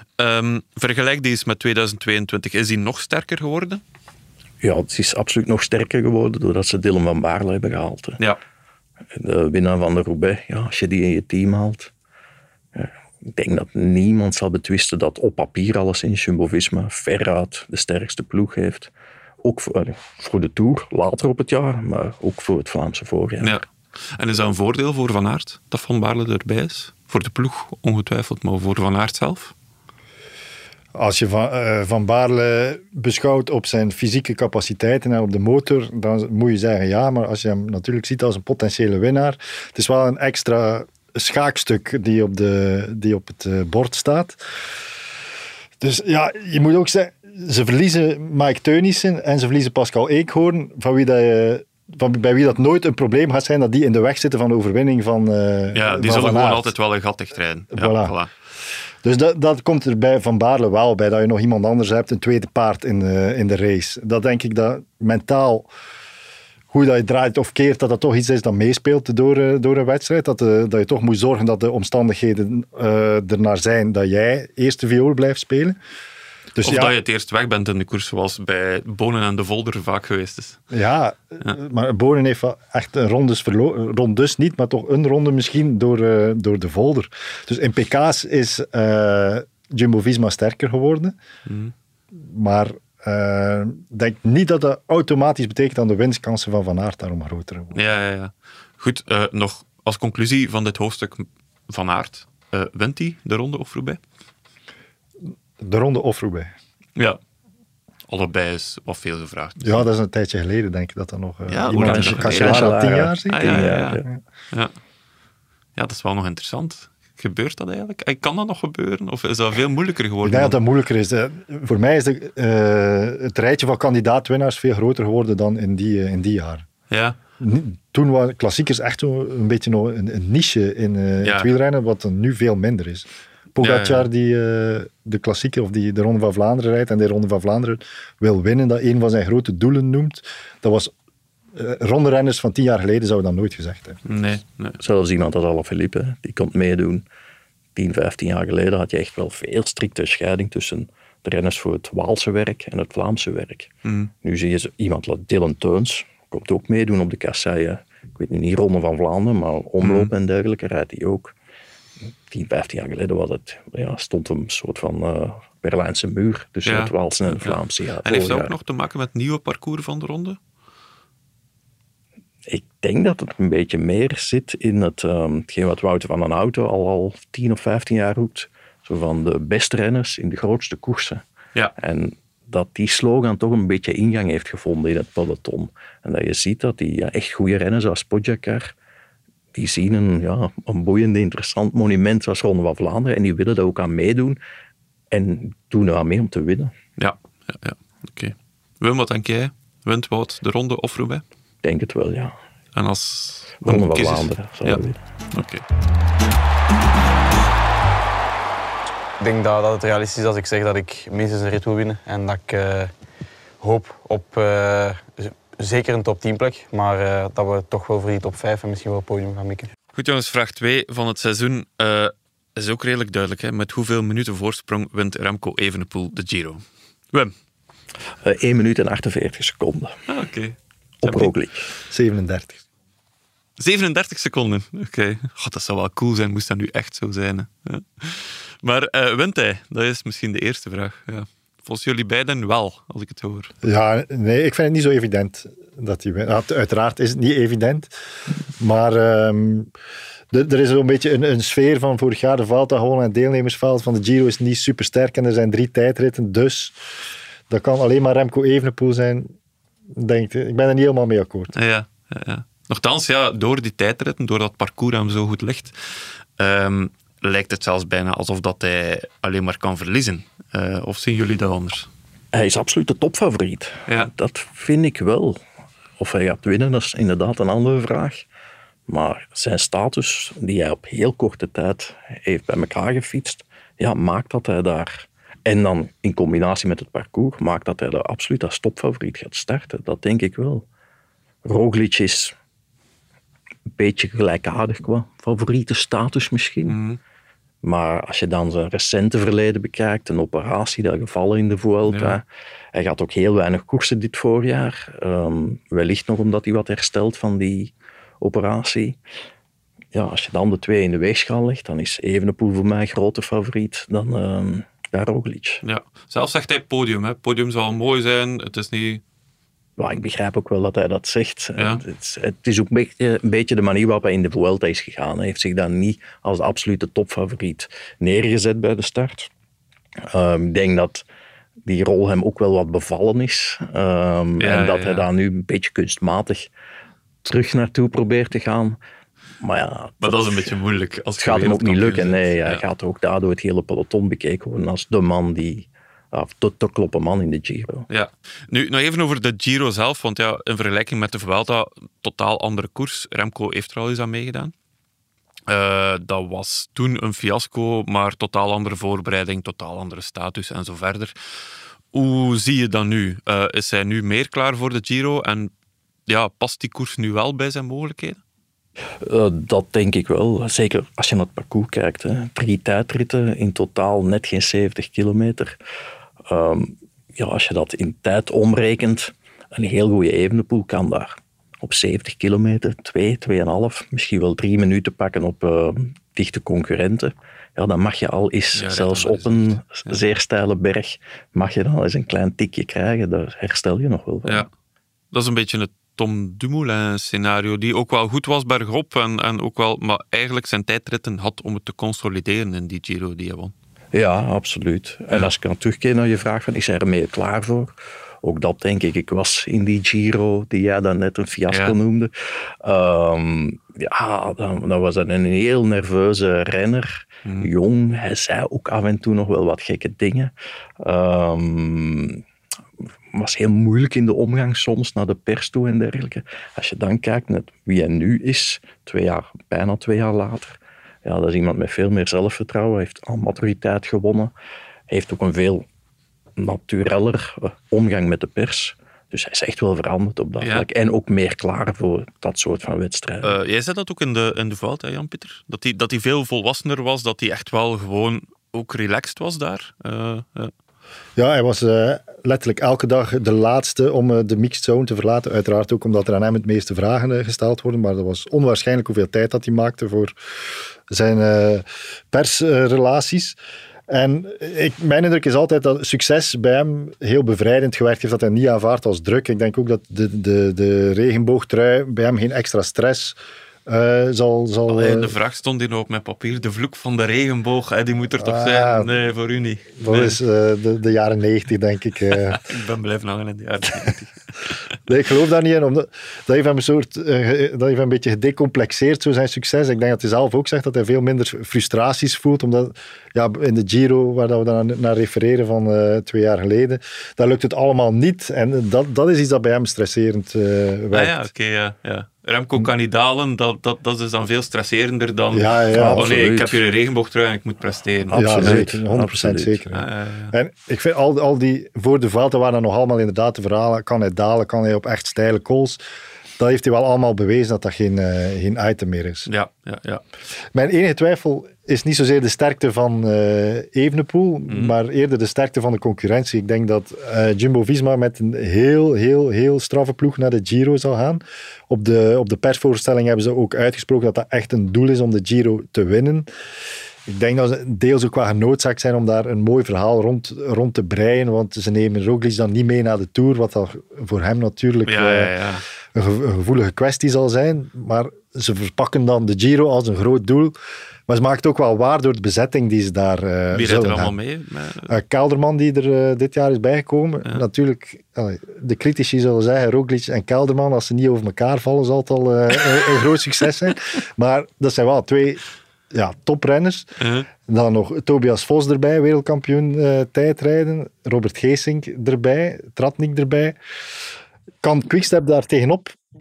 Ehm, vergelijk die eens met 2022. Is die nog sterker geworden? Ja, het is absoluut nog sterker geworden doordat ze Dylan van Baarle hebben gehaald. hè. Ja. De winnaar van de Roubaix, ja, als je die in je team haalt. Ja, ik denk dat niemand zal betwisten dat op papier alleszins Jumbo-Visma veruit de sterkste ploeg heeft. Ook voor, de Tour, later op het jaar, maar ook voor het Vlaamse voorjaar. Ja. En is dat een voordeel voor Van Aert, dat Van Baarle erbij is? Voor de ploeg, ongetwijfeld, maar voor Van Aert zelf? Als je Van, eh, van Baarle beschouwt op zijn fysieke capaciteiten en op de motor, dan moet je zeggen ja. Maar als je hem natuurlijk ziet als een potentiële winnaar, het is wel een extra schaakstuk die op, de, die op het eh, bord staat. Dus ja, je moet ook zeggen, ze verliezen Mike Teunissen en ze verliezen Pascal Eekhoorn, van wie dat je, van, bij wie dat nooit een probleem gaat zijn dat die in de weg zitten van de overwinning van eh, Ja, die van zullen gewoon altijd wel een gat dichtrijden. Ja, Voilà. Dus dat, dat komt er bij Van Baarle wel bij, dat je nog iemand anders hebt, een tweede paard in de, in de race. Dat denk ik dat mentaal, hoe dat je draait of keert, dat dat toch iets is dat meespeelt door, eh, door een wedstrijd. Dat, eh, dat je toch moet zorgen dat de omstandigheden eh ernaar zijn dat jij eerste viool blijft spelen. Dus of ja, dat je het eerst weg bent in de koers, zoals bij Bonen en de Volder vaak geweest is. Ja, maar Bonen heeft echt een rondes verloren. Rondes niet, maar toch een ronde misschien door, eh, door de Volder. Dus in PK's is eh, Jumbo-Visma sterker geworden. Maar eh, ik denk niet dat dat automatisch betekent dat de winstkansen van Van Aert daarom groter worden. Ja, ja, ja. Goed, eh, nog als conclusie van dit hoofdstuk van Aert. eh, wint hij de ronde of Roubaix? De ronde of Roubaix. Ja. Allebei is wat veel gevraagd. Ja, dat is een tijdje geleden, denk ik dat dat nog... eh, Ja, iemand in tien jaar. Ah, ja, ja, ja. Ja. ja, dat is wel nog interessant. Gebeurt dat eigenlijk? Kan dat nog gebeuren? Of is dat veel moeilijker Ik geworden? denk dat dan? dat moeilijker is. Eh, Voor mij is de, eh, het rijtje van kandidaat-winnaars veel groter geworden dan in die, in die jaar. Ja. Toen waren klassiekers echt een beetje nog een, een niche in het wielrennen, wat er nu veel minder is. Pogacar Ja, ja. die eh, de klassieker of die de Ronde van Vlaanderen rijdt en de Ronde van Vlaanderen wil winnen, dat een van zijn grote doelen noemt, dat was eh rondrenners van tien jaar geleden zouden dat nooit gezegd hebben. Nee, nee. Zelfs iemand als Alaphilippe, die komt meedoen. 10, 15 jaar geleden had je echt wel veel strikte scheiding tussen de renners voor het Waalse werk en het Vlaamse werk. Mm. Nu zie je iemand als Dylan Teuns, komt ook meedoen op de kasseien. Ik weet nu niet Ronde van Vlaanderen, maar omloop Mm. en dergelijke rijdt hij ook. 10, 15 jaar geleden was het, ja, stond een soort van eh, Berlijnse muur tussen Ja. het Waalse en het. Vlaamse. Ja, En heeft dat ook nog te maken met het nieuwe parcours van de ronde? Ik denk dat het een beetje meer zit in het, um, hetgeen wat Wouter van een Auto al, al 10 of 15 jaar roept. Zo van de beste renners in de grootste koersen. Ja. En dat die slogan toch een beetje ingang heeft gevonden in het peloton. En dat je ziet dat die ja, echt goede renners zoals Pogacar, die zien een, ja, een boeiend, interessant monument zoals Ronde van Vlaanderen en die willen daar ook aan meedoen en doen er aan mee om te winnen. Ja, ja, ja. oké. Wim, wat denk jij? Wint Wout de ronde of Roubaix? Ik denk het wel, ja. En als... Ronde van Vlaanderen, zou ja. Oké. Ik denk dat, dat het realistisch is als ik zeg dat ik minstens een rit wil winnen. En dat ik eh, hoop op eh, zeker een top 10 plek. Maar eh, dat we toch wel voor die top 5 en misschien wel het podium gaan mikken. Goed jongens, vraag 2 van het seizoen eh, is ook redelijk duidelijk. Hè? Met hoeveel minuten voorsprong wint Remco Evenepoel de Giro? Wim? Eh 1 minuut en 48 seconden. Ah, oké. Op Roglic. 37. 37 seconden. Oké. God, dat zou wel cool zijn, moest dat nu echt zo zijn. Hè? Ja. Maar eh, wint hij? Dat is misschien de eerste vraag. Ja. Volgens jullie beiden wel, als ik het hoor. Ja, nee, ik vind het niet zo evident dat hij wint. Ja, Uiteraard is het niet evident. Maar ehm, er is zo'n beetje een, een sfeer van vorig jaar. De Vuelta gewoon en het deelnemersveld van de Giro is niet super sterk. En er zijn drie tijdritten. Dus dat kan alleen maar Remco Evenepoel zijn. Denk ik. ik ben er niet helemaal mee akkoord. Ja, ja, ja. Nochtans, ja, door die tijdritten, door dat parcours hem zo goed ligt, ehm, lijkt het zelfs bijna alsof dat hij alleen maar kan verliezen. Eh, of zien jullie dat anders? Hij is absoluut de topfavoriet. Ja. Dat vind ik wel. Of hij gaat winnen, dat is inderdaad een andere vraag. Maar zijn status, die hij op heel korte tijd heeft bij elkaar gefietst, ja, maakt dat hij daar... En dan in combinatie met het parcours, maakt dat hij daar absoluut als topfavoriet gaat starten. Dat denk ik wel. Roglic is een beetje gelijkaardig qua favoriete status misschien. Maar als je dan zijn recente verleden bekijkt, een operatie, dat gevallen in de Vuelta. Ja. Hij gaat ook heel weinig koersen dit voorjaar. Ehm, wellicht nog omdat hij wat herstelt van die operatie. Ja, als je dan de twee in de weegschaal legt, dan is Evenepoel voor mij groter favoriet dan ja, Roglic. Ja. Zelf zegt hij podium. Hè. Podium zal mooi zijn. Het is niet... Maar ik begrijp ook wel dat hij dat zegt. Het, is, het is ook een beetje, een beetje de manier waarop hij in de Vuelta is gegaan. Hij heeft zich dan niet als de absolute topfavoriet neergezet bij de start. Ehm, ik denk dat die rol hem ook wel wat bevallen is. Ehm, Ja, en dat ja, hij daar nu een beetje kunstmatig terug naartoe probeert te gaan. Maar ja, Maar dat is een beetje moeilijk. Als het gaat hem ook niet lukken. Nee, hij gaat ook daardoor het hele peloton bekeken worden als de man die... Ja, de, de kloppe man in de Giro. Ja. Nu, nog even over de Giro zelf, want ja, in vergelijking met de Vuelta, totaal andere koers. Remco heeft er al eens aan meegedaan. Eh, dat was toen een fiasco, maar totaal andere voorbereiding, totaal andere status en zo verder. Hoe zie je dat nu? Eh, is hij nu meer klaar voor de Giro en ja, past die koers nu wel bij zijn mogelijkheden? Eh, dat denk ik wel. Zeker als je naar het parcours kijkt. Hè. Drie tijdritten, in totaal net geen 70 kilometer. Ehm, ja, als je dat in tijd omrekent, een heel goede Evenepoel kan daar op 70 kilometer, 2, 2,5, misschien wel drie minuten pakken op eh, dichte concurrenten. Ja, dan mag je al eens, Ja, zelfs op een zeer steile berg, mag je dan al eens een klein tikje krijgen. Daar herstel je nog wel van. Ja. Dat is een beetje het Tom Dumoulin scenario, die ook wel goed was bergop en, en ook wel, maar eigenlijk zijn tijdritten had om het te consolideren in die Giro die hij won. Ja, absoluut. En als ik dan terugkeer naar je vraag van is hij ermee klaar voor? Ook dat denk ik. Ik was in die Giro die jij dan net een fiasco Ja. noemde. Ehm, ja, dan, dan was dat een heel nerveuze renner. Jong. Hij zei ook af en toe nog wel wat gekke dingen. Ehm, was heel moeilijk in de omgang soms naar de pers toe en dergelijke. Als je dan kijkt naar wie hij nu is, twee jaar, bijna twee jaar later, ja, dat is iemand met veel meer zelfvertrouwen, heeft al maturiteit gewonnen, heeft ook een veel natureller eh, omgang met de pers. Dus hij is echt wel veranderd op dat Ja. vlak. En ook meer klaar voor dat soort van wedstrijden. Eh, jij zei dat ook in de, in de Vuelta, Jan-Pieter? Dat hij dat hij veel volwassener was, dat hij echt wel gewoon ook relaxed was daar? Eh, ja. Ja, hij was letterlijk elke dag de laatste om de mixed zone te verlaten. Uiteraard ook omdat er aan hem het meeste vragen gesteld worden. Maar dat was onwaarschijnlijk hoeveel tijd dat hij maakte voor zijn eh, persrelaties. En ik, mijn indruk is altijd dat succes bij hem heel bevrijdend gewerkt heeft, dat hij niet aanvaardt als druk. Ik denk ook dat de, de, de regenboogtrui bij hem geen extra stress uh, zal... zal Allee, de vraag stond hier op mijn papier. De vloek van de regenboog, hè, die moet er toch zijn? Nee, voor u niet. Dat is uh, de, de, jaren negentig, denk ik. Ik ben blijven hangen in de jaren negentig. nee, ik geloof daar niet in. Omdat, dat heeft hem een, soort, dat heeft een beetje gedecomplexeerd, zo zijn succes. Ik denk dat hij zelf ook zegt dat hij veel minder frustraties voelt. Omdat ja, in de Giro, waar we dan naar refereren van twee jaar geleden, daar lukt het allemaal niet. En dat, dat is iets dat bij hem stresserend werkt. Ah ja, oké, okay, ja. ja. Remco kan niet dalen, dat, dat, dat is dan veel stresserender dan ja, ja, oh nee, ik heb hier een regenboogtrui en ik moet presteren. Absoluut, ja, zeker, 100% zeker. En ik vind al, al die, voor de Vuelta waren nog allemaal inderdaad de verhalen, kan hij dalen, kan hij op echt steile calls dat heeft hij wel allemaal bewezen dat dat geen, uh, geen item meer is. Ja, ja, ja. Mijn enige twijfel is niet zozeer de sterkte van uh, Evenepoel, mm. maar eerder de sterkte van de concurrentie. Ik denk dat uh, Jumbo-Visma met een heel, heel, heel straffe ploeg naar de Giro zal gaan. Op de, op de persvoorstelling hebben ze ook uitgesproken dat dat echt een doel is om de Giro te winnen. Ik denk dat ze deels ook wel genoodzaakt zijn om daar een mooi verhaal rond, rond te breien, want ze nemen Roglic dan niet mee naar de Tour, wat voor hem natuurlijk ja, ja, ja. Een, gevoelige kwestie zal zijn. Maar ze verpakken dan de Giro als een groot doel. Maar ze maakt het ook wel waar door de bezetting die ze daar uh, Wie rijdt er allemaal mee? Uh, Kelderman, die er uh, dit jaar is bijgekomen. Natuurlijk, de critici zullen zeggen, Roglic en Kelderman, als ze niet over elkaar vallen, zal het al een, een groot succes zijn. Maar dat zijn wel twee ja, toprenners. -huh. Dan nog Tobias Vos erbij, wereldkampioen tijdrijden. Robert Geesink erbij, Tratnik erbij. Kan Quickstep daar tegenop?